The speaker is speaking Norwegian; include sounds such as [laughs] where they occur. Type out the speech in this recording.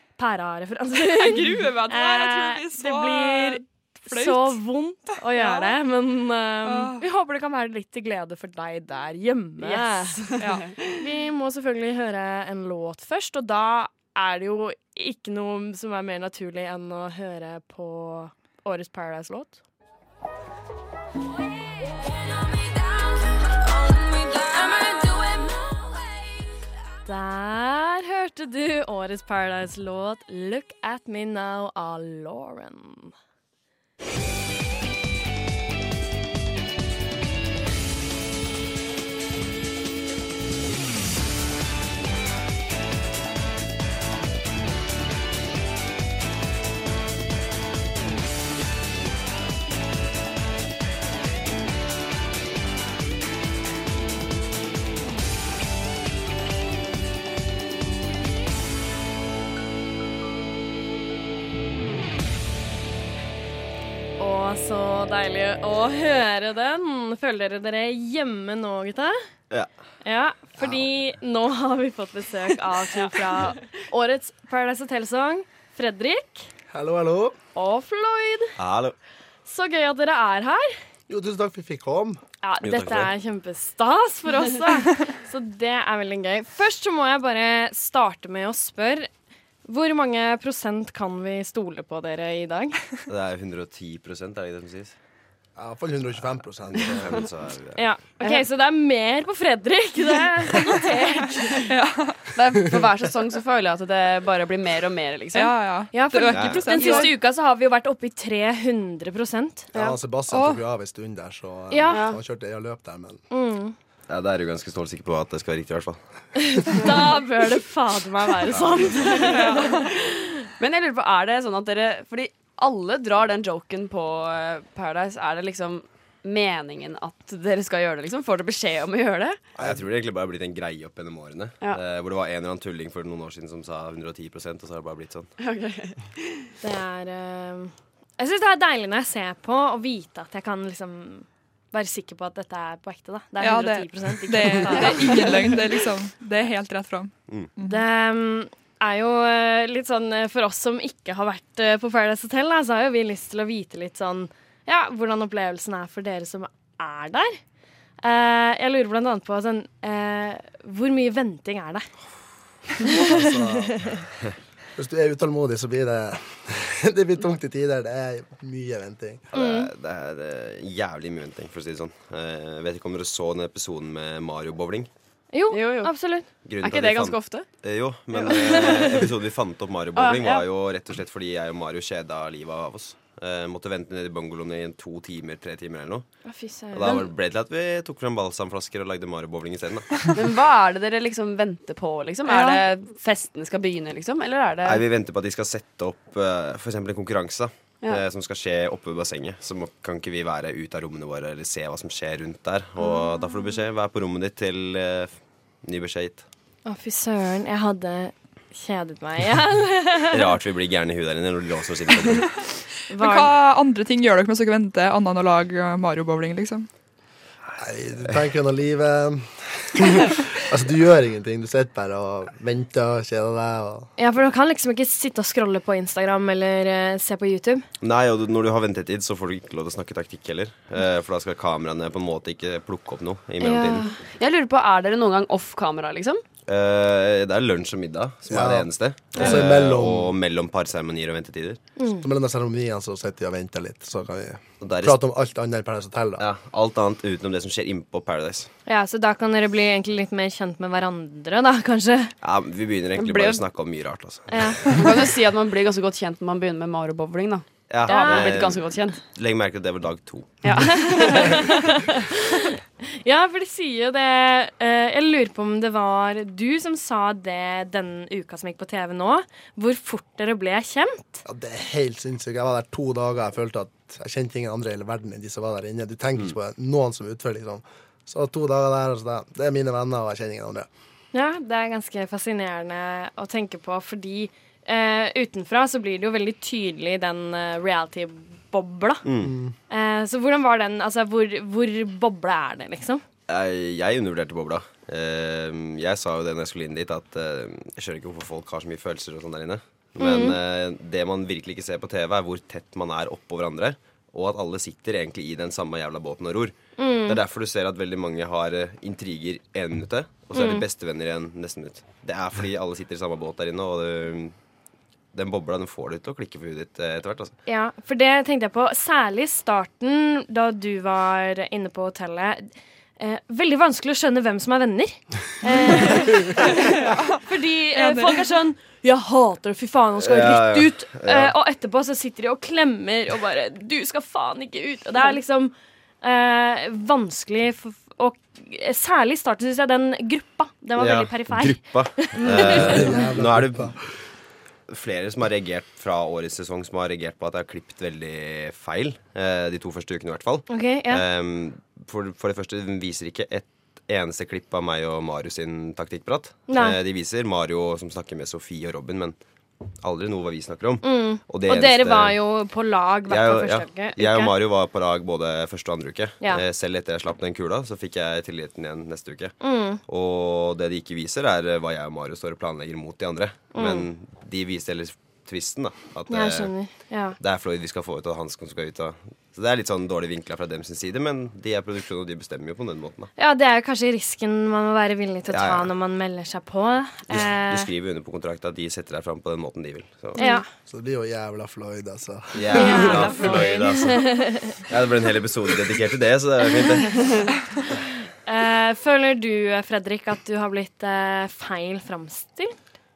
pæra-referanser. Jeg gruer meg til det. Jeg tror [laughs] det blir så det blir flaut. så vondt å gjøre Ja. det, men eh, Ah. vi håper det kan være litt til glede for deg der hjemme. Yes. [laughs] Ja. Vi må selvfølgelig høre en låt først, og da er det jo ikke noe som er mer naturlig enn å høre på årets Paradise-låt. Der hørte du årets Paradise-låt 'Look At Me Now' av Lauren. Deilig å høre den. Føler dere dere hjemme nå, gutta? Ja. Ja, fordi nå har vi fått besøk av to fra årets Paradise Hotel-sang. Fredrik Hallo, hallo. og Floyd. Hallo. Så gøy at dere er her. Jo, tusen takk for at vi fikk komme. Ja, Jo, dette er kjempestas for oss, da. [laughs] Så det er veldig gøy. Først så må jeg bare starte med å spørre hvor mange prosent kan vi stole på dere i dag? [laughs] Det er 110 prosent, er det ikke det som sies? Ja, Iallfall 125 Ja, men så er vi Ja, ok, Så det er mer på Fredrik. Det er [laughs] notert. [laughs] Det er, for hver sesong så føler jeg at det bare blir mer og mer, liksom. Ja, ja. Ja, for det Ja. øker prosent. Den siste uka så har vi jo vært oppe i 300% Ja, Sebastian Åh. tok jo av en stund der, så eh, Ja. han kjørte eget løp der, men mm. Ja, Da er du ganske stålsikker på at det skal være riktig, i hvert fall. [laughs] Da bør det fader meg være sånn. [laughs] Men jeg lurer på, er det sånn at dere Fordi alle drar den joken på eh, Paradise. Er det liksom meningen at dere skal gjøre det, liksom? Får dere beskjed om å gjøre det? Jeg tror det egentlig bare har blitt en greie opp gjennom årene. Ja. Det, hvor det var en eller annen tulling for noen år siden som sa 110% og så har det bare blitt sånn. [laughs] Det er eh, Jeg syns det er deilig når jeg ser på og vite at jeg kan liksom være sikker på at dette er på ekte. da Det er Ja, 110 det- Det, det er ingen løgn. Det er, liksom, det er helt rett fram. Det mm, er jo eh, litt sånn eh, For oss som ikke har vært eh, på Paradise Hotel, da, så har jo vi lyst til å vite litt sånn Ja, hvordan opplevelsen er for dere som er der. Uh, jeg lurer blant annet på sånn uh, Hvor mye venting er det? altså [laughs] Hvis du er utålmodig, så blir det [laughs] Det blir tungt i tider. Det er mye venting. Ja, det, er, det er eh, jævlig mye venting, for å si det sånn. Eh, Jeg vet ikke om dere så den episoden med Mario Bowling? Jo, Jo, jo. absolutt. Grunnen Er ikke det ganske fant- ofte? Eh, Jo, men eh, episoden vi fant opp Mario [laughs] Bowling, Ah, ja. var jo rett og slett fordi jeg og Mario kjeda livet av oss. Eh, måtte vente nede i bungalowen i to timer, tre timer eller noe. Å, fy Og da ble det til at vi tok frem balsamflasker og lagde Mario Bowling isteden. [laughs] Men hva er det dere liksom venter på, liksom? Er det festen skal begynne, liksom? Eller er det Nei, Vi venter på at de skal sette opp uh, f.eks. en konkurranse Ja. eh, som skal skje oppe ved bassenget. Så må, kan ikke vi være ute av rommene våre eller se hva som skjer rundt der. Og da får du beskjed. Vær på rommet ditt til eh, ny beskjed gitt. Å, fy søren. Jeg hadde kjedet meg igjen. [laughs] Rart vi blir gærne i huet der inne når du låser oss inn. [laughs] Men hva andre ting gjør dere mens dere venter, annet enn å lage Mario Bowling, liksom? Nei, du tenker gjennom livet. [laughs] altså, du gjør ingenting. Du sitter bare og venter og kjeder deg. Og Ja, for du kan liksom ikke sitte og scrolle på Instagram eller uh, se på YouTube. Nei, og når du har ventetid, så får du ikke lov til å snakke taktikk heller. Uh, for da skal kameraene på en måte ikke plukke opp noe i mellomtiden. Jeg lurer på, er dere noen gang off kamera, liksom? Eh, det er lunsj og middag som Ja. er det eneste. Og Uh, mellom... imellom- og mellom parseremonier og ventetider. så mellom de seremoniene så sitter vi og venter litt. Så kan vi er... prate om alt annet enn Paradise Hotel. da. ja, alt annet utenom det som skjer innpå Paradise. Ja, Så da kan dere bli egentlig litt mer kjent med hverandre, da, kanskje? Ja, Vi begynner egentlig blir bare å snakke om mye rart. Altså. Ja. Man kan jo si at man blir ganske godt kjent når man begynner med marobowling, da. Ja, Da har eh, blitt ganske godt kjent. Legg merke til at det var dag to. Ja. [laughs] Ja, for de sier jo det eh, Jeg lurer på om det var du som sa det den uka som gikk på TV nå. Hvor fort dere ble kjent. Ja, det er helt sinnssykt. Jeg var der to dager. Jeg følte at jeg kjente ingen andre i hele verden enn de som var der inne. Du tenker ikke på det. noen som utfører, liksom. Så to dager der, og så da. Det er mine venner, og jeg kjenner ingen andre. Ja, det er ganske fascinerende å tenke på, fordi eh, utenfra så blir det jo veldig tydelig den eh, reality-bobla. Eh, så hvordan var den? Altså, hvor, hvor boble er det, liksom? Jeg, jeg undervurderte bobla. Eh, jeg sa jo det når jeg skulle inn dit, at eh, jeg skjønner ikke hvorfor folk har så mye følelser og sånn der inne. Men eh, det man virkelig ikke ser på TV, er hvor tett man er oppå hverandre. Og at alle sitter egentlig i den samme jævla båten og ror. Det er derfor du ser at veldig mange har intriger én minutt, og så er de bestevenner igjen neste minutt. Det er fordi alle sitter i samme båt der inne, og det, den bobla den får du til å klikke for huet ditt eh, etter hvert. Altså. Ja, for det tenkte jeg på. Særlig starten, da du var inne på hotellet. Eh, veldig vanskelig å skjønne hvem som er venner. Eh, [laughs] fordi eh, folk er sånn 'Jeg hater det, fy faen, han skal Ja, rett ja. ut'. Eh, og etterpå så sitter de og klemmer og bare 'Du skal faen ikke ut'. Og det er liksom eh, vanskelig for, og Særlig i starten syns jeg den gruppa Den var Ja, veldig perifer. Gruppa. [laughs] Eh, nå er det. Flere som har reagert fra årets sesong som har reagert på at jeg har klippet veldig feil. Eh, de to første ukene, i hvert fall. Okay, ja. Ehm, for, for det første, den viser ikke et eneste klipp av meg og Marius sin taktikkprat. Eh, de viser Mario som snakker med Sofie og Robin, men aldri noe hva vi snakker om. Mm. Og, det Og dere var jo på lag hvert fall første ja, uke. jeg og. Mario var på lag både første og andre uke. Ja. Eh, Selv etter jeg slapp den kula, så fikk jeg tilliten igjen neste uke. Mm. Og det de ikke viser, er eh, hva jeg og Mario står og planlegger mot de andre. Mm. Men de viser heller tvisten, da. At Jeg eh, skjønner. Ja. det er Floyd vi skal få ut, og han som skal ut. av så det er litt sånn dårlig vinkla fra dem sin side, men de er produksjon, og de bestemmer jo på den måten. da ja, det er jo kanskje risken man må være villig til å ta ja. når man melder seg på. Du, Eh, du skriver under på kontrakt at de setter deg fram på den måten de vil. Så. ja. Så det blir jo jævla Floyd, altså. Jævla [laughs] Floyd, altså. [laughs] Ja, det ble en hel episode dedikert til det, så det er fint, det. [laughs] Eh, føler du, Fredrik, at du har blitt eh, feil framstilt?